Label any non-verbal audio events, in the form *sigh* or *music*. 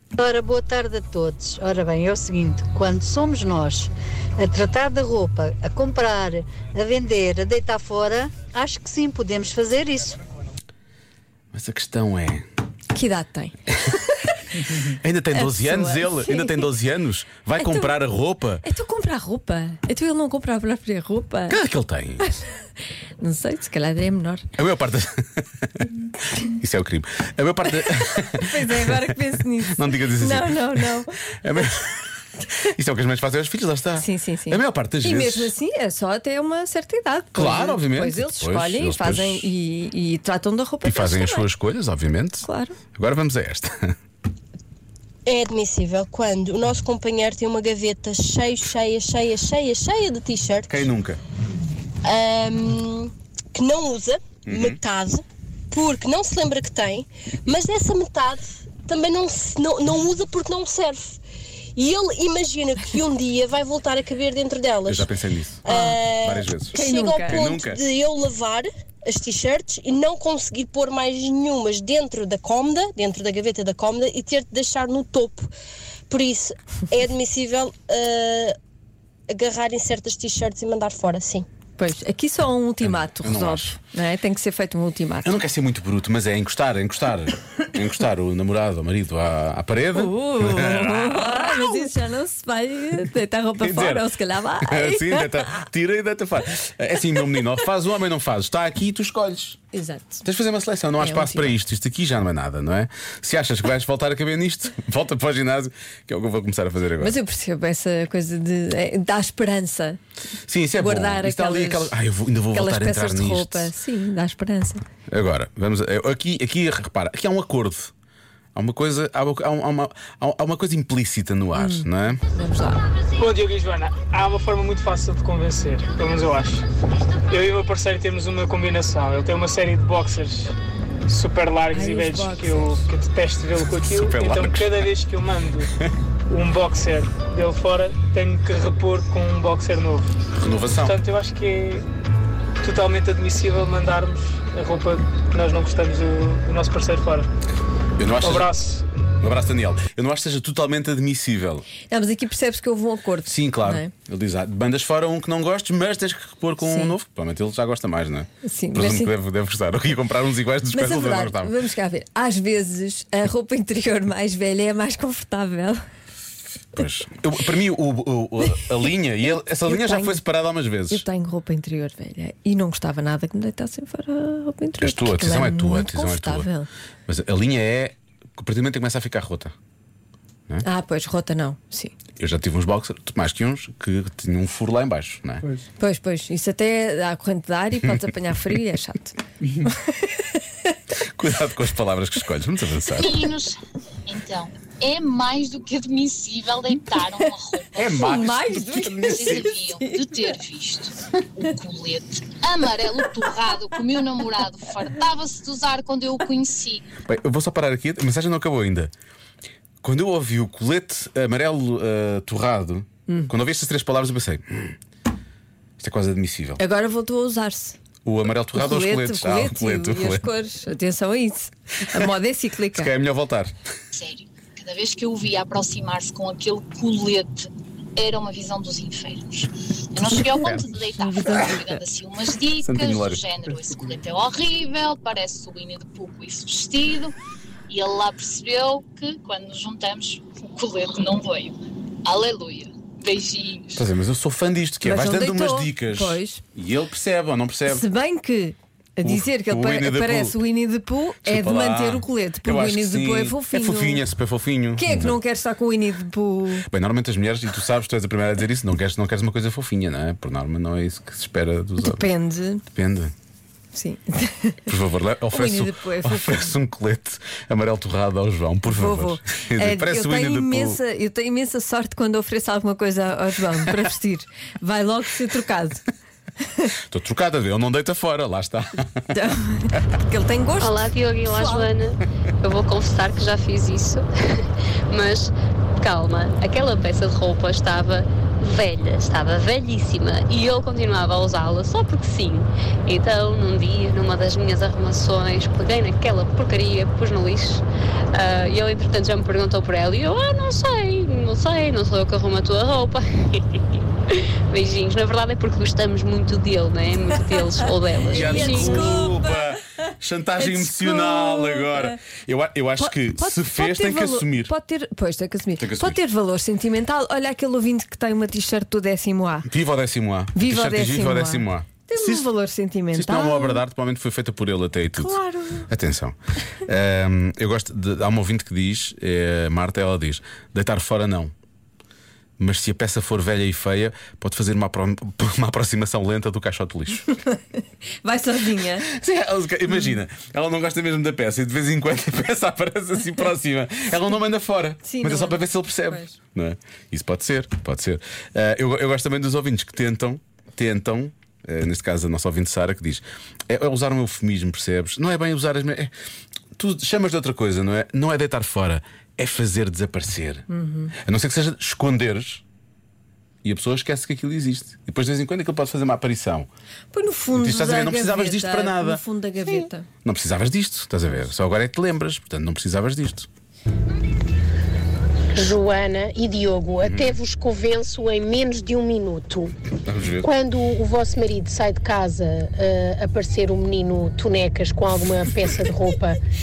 Ora, boa tarde a todos. Ora bem, é o seguinte: quando somos nós a tratar da roupa, a comprar, a vender, a deitar fora, acho que sim, podemos fazer isso. Mas a questão é. Que idade tem? Ainda tem A 12 pessoa, anos ele? sim. Ainda tem 12 anos? Vai Então- comprar a roupa? É tu comprar roupa? É tu ele não compra a própria roupa? Que idade que ele *laughs* tem? Não sei, se calhar é menor. A maior parte. das- *laughs* Isso é o crime. A maior *laughs* parte. da- Pois é, agora que *laughs* penso nisso. Não digas isso Não, assim. não, não. A maior- *laughs* Isso é o que as mães fazem aos filhos, lá está. Sim, sim, sim. A maior parte das e vezes. mesmo assim é só até uma certa idade. Depois- Claro, obviamente. Depois eles Depois, escolhem eles e fazem depois- e, e tratam da roupa E deles fazem as também. suas escolhas, obviamente. Claro. Agora vamos a esta. É admissível quando o nosso companheiro tem uma gaveta cheia, cheia, cheia, cheia, cheia de t-shirts nunca? ahm, que não usa, Uhum. metade, porque não se lembra que tem, mas essa metade também não, se- não, não usa porque não serve. E ele imagina que um dia vai voltar a caber dentro Eu delas. já pensei nisso. Ah, várias vezes. Quem Chega nunca? ao Quem ponto nunca? de eu lavar as t-shirts e não conseguir pôr mais nenhumas dentro da cómoda, dentro da gaveta da cómoda e ter de deixar no topo. Por isso, é admissível ah, agarrar em certas t-shirts e mandar fora, sim. Pois, aqui só um ultimato Eu não resolve. acho. Não é? Tem que ser feito um ultimato. *laughs* Eu não quero ser muito bruto, mas é *laughs* encostar, encostar. encostar o namorado ou marido à, à parede. Uh, mas isso já não se *laughs* vai deitar roupa uh, Quer dizer, É assim. fora, ou se calhar *laughs* vai. *laughs* Sim, deita- tira e deita fora. É assim, meu menino, ó, faz o homem, não faz. Está aqui e tu escolhes. Exato. Tens de fazer uma seleção, não há É espaço ótimo. para isto. Isto aqui já não é nada, não é? Se achas que vais voltar a caber nisto, *laughs* volta para o ginásio, que é o que eu vou começar a fazer agora. Mas eu percebo essa coisa de é, dá esperança. Sim, isso é guardar bom. Isto ali aquelas- aquela- Ah, eu vou- ainda vou Aquelas voltar a entrar peças de nisto. roupa. Sim, dá esperança. Agora, vamos. a- Aqui, aqui repara, aqui há um acordo. Há uma coisa, há uma, há uma, há uma coisa implícita no ar, Hum. não é? Vamos lá. Bom Diogo e Joana, há uma forma muito fácil de convencer, pelo menos eu acho. Eu e o meu parceiro temos uma combinação, ele tem uma série de boxers super largos Ai, e os velhos que eu, que eu detesto vê-lo com aquilo, Super então largos. cada vez que eu mando um boxer dele fora, tenho que repor com um boxer novo. Renovação. Portanto, eu acho que é totalmente admissível mandarmos a roupa que nós não gostamos do, do nosso parceiro fora. Eu não acho Um que seja- abraço. um abraço, Daniel. Eu não acho que seja totalmente admissível. Não, mas aqui percebes que houve um acordo. Sim, claro. Não é? Ele diz: ah, bandas fora um que não gostes, mas tens que repor com Sim. um novo. Provavelmente ele já gosta mais, não é? Sim, mas Presumo sim. que deve, deve gostar. *laughs* Eu ia comprar uns iguais dos Mas quais a ele não verdade, gostava. vamos cá ver. Às vezes a roupa interior mais velha é a mais confortável. Pois. Eu- para mim, o- o- o- a linha, e ele- essa Eu linha já tenho- foi separada algumas vezes. Eu tenho roupa interior velha e não gostava nada que me deitassem fora a roupa interior. És tu, a porque decisão é aquilo tua, a muito decisão é tua. confortável. Mas a linha é que a partir do momento em que começa a ficar rota. Ah, pois, rota não, sim. Eu já tive uns boxers, mais que uns, que tinham um furo lá em baixo, não é? Pois, pois, isso até dá a corrente de ar e podes apanhar frio e é chato. Cuidado com as palavras que escolhes, vamos *laughs* avançar. Meninos, então, é mais do que admissível deitar uma roupa. É mais, Mais do que Vocês haviam de ter visto o colete amarelo torrado que o meu namorado fartava-se de usar quando eu o conheci. Bem, eu vou só parar aqui, a mensagem não acabou ainda. Quando eu ouvi o colete amarelo ah, torrado, Hum. quando ouvi estas três palavras, eu pensei: "Hum, isto é quase admissível. Agora voltou a usar-se. O amarelo O torrado ou os colete, o coletes? Ah, colete, e, o- e as cores. Atenção a isso. A moda é cíclica. Se calhar é melhor voltar. Sério, cada vez que eu o via aproximar-se com aquele colete, era uma visão dos infernos. Eu não cheguei ao ponto de deitar fora, pegando assim umas dicas Santinho do Lório. género: esse colete é horrível, parece sobrinho de pouco esse vestido. E ele lá percebeu que quando nos juntamos, o colete não veio. Aleluia! Beijinhos! Estás a dizer, mas eu sou fã disto, que é, Mas vais não dando deitou. umas dicas Pois. e ele percebe ou não percebe. Se bem que a dizer que ele o pa- Winnie the parece Pooh. o Winnie the Pooh é de Desculpa lá. manter o colete, porque Eu o acho Winnie que the Pooh é sim. fofinho. É fofinho, é super fofinho. Quem é que não quer estar com o Winnie the Pooh? Bem, normalmente as mulheres, e tu sabes, tu és a primeira a dizer isso, não queres, não queres uma coisa fofinha, não é? Por norma, não é isso que se espera dos homens. Depende. Depende. Sim. Por favor, *laughs* le- oferece, Winnie the Pooh é fofinho. oferece um colete amarelo torrado ao João, por favor. Vovô. Quer *laughs* dizer, Eh, Parece eu, o Winnie tenho the Pooh. imensa, eu tenho imensa sorte quando ofereço alguma coisa ao João para vestir. Vai logo ser trocado. Estou trocada, eu não deita fora, lá está. *laughs* Então, porque ele tem gosto. Olá Diogo e olá Pessoal. Joana. Eu vou confessar que já fiz isso, *laughs* mas calma, aquela peça de roupa estava velha, estava velhíssima e eu continuava a usá-la só porque sim. Então, num dia, numa das minhas arrumações, peguei naquela porcaria, pus no lixo ah, e ele, entretanto, já me perguntou por ela e eu, ah, não sei, não sei, não sou eu que arrumo a tua roupa. *laughs* Beijinhos, na verdade é porque gostamos muito dele, não é? Muito deles ou delas. Já Beijinhos. desculpa! Chantagem Desculpa. emocional agora. Eu, a- eu acho Po- que pode- se pode fez, ter tem que valor- assumir. Pode ter, pois, tem que assumir. Tem que Pode ter valor sentimental. Olha aquele ouvinte que tem uma t-shirt do décimo A. Viva o décimo A. Viva o T-shirt diz décimo, Viva o A. décimo A. Tem Se um isto- valor Se sentimental. isto não é uma obra de arte, provavelmente foi feita por ele até e tudo. Claro. Atenção. Ahm, eu gosto de. Há uma ouvinte que diz, é, a Marta, ela diz: deitar fora não. Mas se a peça for velha e feia, pode fazer uma, apro- *laughs* uma aproximação lenta do caixote de lixo. Vai sozinha. *laughs* Sim, ela- imagina, ela não gosta mesmo da peça e de vez em quando a peça *laughs* aparece assim próxima. Ela não manda fora, Sim, mas é não só manda. para ver se ele percebe. Pois. não é? Isso pode ser, pode ser. Ah, eu, eu gosto também dos ouvintes que tentam, tentam. ah, neste caso, a nossa ouvinte Sara que diz: é, é usar um eufemismo, percebes? Não é bem usar as. me- É, tu chamas de outra coisa, não é? Não é deitar fora, é fazer desaparecer. Uhum. A não ser que seja esconderes e a pessoa esquece que aquilo existe. E depois, de vez em quando, aquilo pode fazer uma aparição. Põe no fundo. Diz, estás a da ver, não precisavas gaveta, disto para nada. No fundo da gaveta. Não precisavas disto, estás a ver? Só agora é que te lembras, portanto não precisavas disto. Joana e Uhum. Diogo, até vos convenço em menos de um minuto. Vamos ver. Quando o vosso marido sai de casa eh, aparecer um menino tonecas com alguma peça de roupa